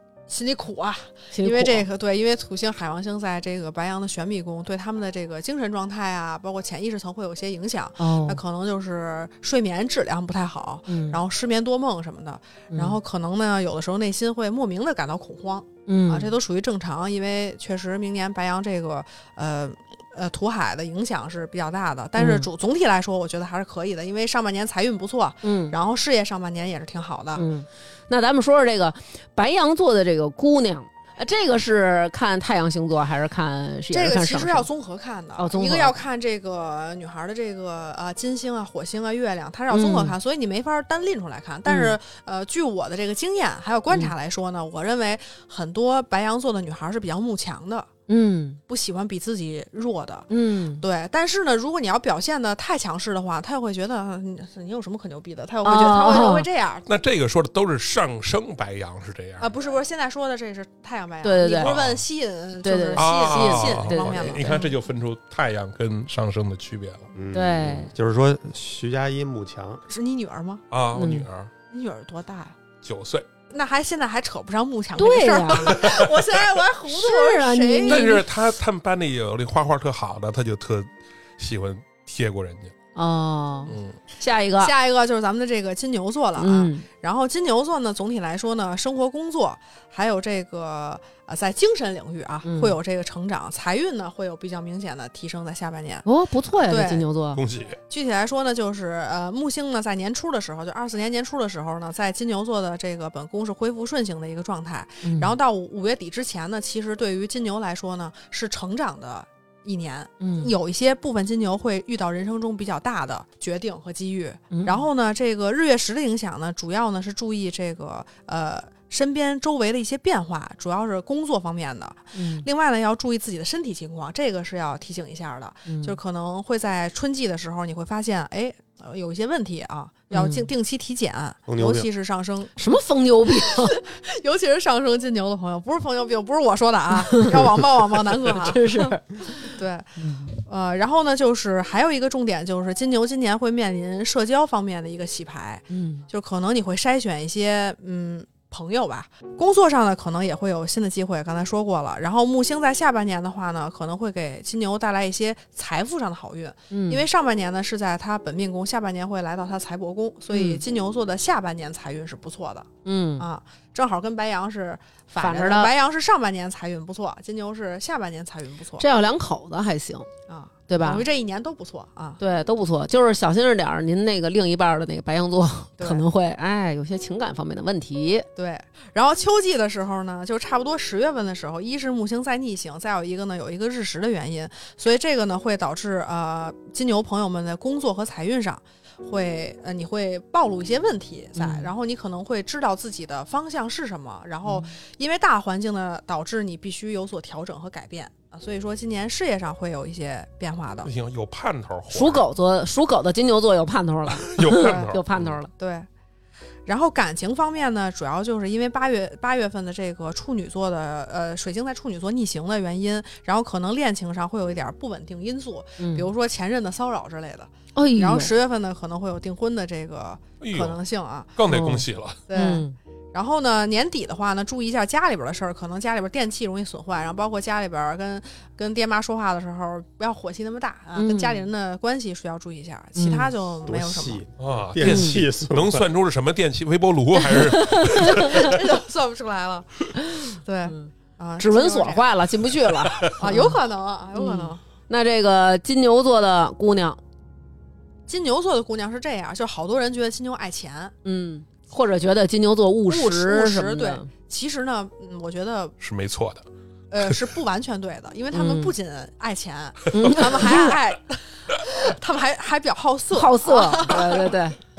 心里苦啊，因为这个对，因为土星、海王星在这个白羊的玄秘宫，对他们的这个精神状态啊，包括潜意识层会有一些影响。哦那，可能就是睡眠质量不太好，嗯然后失眠多梦什么的，然后可能呢，有的时候内心会莫名的感到恐慌嗯啊，这都属于正常，因为确实明年白羊这个呃呃土海的影响是比较大的，但是嗯主总体来说，我觉得还是可以的，因为上半年财运不错，嗯然啊后事业上半年也是挺好的，嗯，那咱们说说这个白羊座的这个姑娘，呃，这个是看太阳星座还是看？是也这是个看其上实升要综合看的，哦综合一个要看这个女孩的这个呃金星啊、火星啊、月亮，它是要综嗯合看，所以你没法单拎出来看。但是、呃，据我的这个经验还有观嗯察来说呢，我认为很多白羊座的女孩是比较慕强的，嗯不喜欢比自己弱的。嗯对，但是呢，如果你要表现的太强势的话，她又会觉得呃你你有什么可牛逼的，她又会觉得她会、哦她会这样。那这个说的都是上升白羊是这样啊，不是不是，现在说的这是太阳白羊，对对对你不是问吸引，对对就是对吸啊引吸啊引这对方面对的。你看这就分出太阳跟上升的区别了嗯对 就是说徐佳一慕强，是你女儿吗？啊！我嗯女儿你女儿多大呀？九岁，那还现在还扯不上慕强这个对事呀、儿， 我现在我还糊涂我是啊谁你但是她他们班里有那画画特好的，她就特喜欢贴过人家。哦，嗯，下一个，下一个就是咱们的这个金牛座了啊，嗯然后金牛座呢，总体来说呢，生活、工作还有这个呃，在精神领域啊，嗯会有这个成长，财运呢会有比较明显的提升，在下半年。哦，不错呀，对嗯这金牛座，嗯恭喜具体来说呢，就是呃，木星呢在年初的时候，就二四年年初的时候呢，在金牛座的这个本宫是恢复顺行的一个状态，嗯然后到五五月底之前呢，其实对于金牛来说呢，是成长的一年。嗯有一些部分金牛会遇到人生中比较大的决定和机遇。嗯然后呢，这个日月食的影响呢，主要呢是注意这个呃身边周围的一些变化，主要是工作方面的。嗯另外呢，要注意自己的身体情况，这个是要提醒一下的。嗯就是可能会在春季的时候，你会发现，哎。呃有一些问题啊，要定嗯定期体检，疯牛尤病其是上升， 什么疯牛病？尤其是上升金牛的朋友，不是朋友病，不是我说 的啊，要网暴网暴南哥 啊，真是，嗯对，呃，然后呢，就是还有一个重点就是金牛今年会面临社交方面的一个洗牌，嗯就可能你会筛选一些嗯朋友吧，工作上呢可能也会有新的机会，刚才说过了。然后木星在下半年的话呢，可能会给金牛带来一些财富上的好运，嗯，因为上半年呢是在他本命宫，下半年会来到他财帛宫，所以嗯金牛座的下半年财运是不错的嗯啊，正好跟白羊是反反着着的白羊是上半年财运不错，金牛是下半年财运不错这要两口子还行，啊。对吧等于？这一年都不错啊。对，都不错，就是小心着点儿。您那个另一半儿的那个白羊座对可能会哎有些情感方面的问题。对，然后秋季的时候呢，就差不多十月份的时候，一是木星在逆行，再有一个呢有一个日食的原因，所以这个呢会导致呃金牛朋友们的工作和财运上会呃你会暴露一些问题在，嗯然后你可能会知道自己的方向是什么，然后因为大环境呢导致你必须有所调整和改变啊，所以说今年事业上会有一些变化的不，行，有盼头，属狗座，属狗的金牛座有盼头了， 有盼 头，嗯有盼头了。对。然后感情方面呢，主要就是因为八月八月份的这个处女座的呃水星在处女座逆行的原因，然后可能恋情上会有一点不稳定因素，嗯比如说前任的骚扰之类的。哎呦，然后十月份呢，可能会有订婚的这个哎可呦，能性啊。更得恭喜了。对，嗯，然后呢，年底的话呢，注意一下家里边的事儿，可能家里边电器容易损坏，然后包括家里边跟跟爹妈说话的时候，不要火气那么大啊，嗯跟家里人的关系需要注意一下，其他就多没有什么，细，啊，嗯电电器能算出是什么电器？微波炉还是 这就算不出来了。 对嗯啊，指纹锁嗯就是这坏了，进不去了。样 啊，有可能啊，有可能。那这个金牛座的姑娘，金牛座的姑娘是这样，就是好多人觉得金牛爱钱，嗯，或者觉得金牛座务务实务实实什么的，其实呢，嗯，我觉得是没错的。呃是不完全对的，因为他们嗯不仅爱钱，嗯 他们还 爱，他们还还比较好色，好色，对对 对，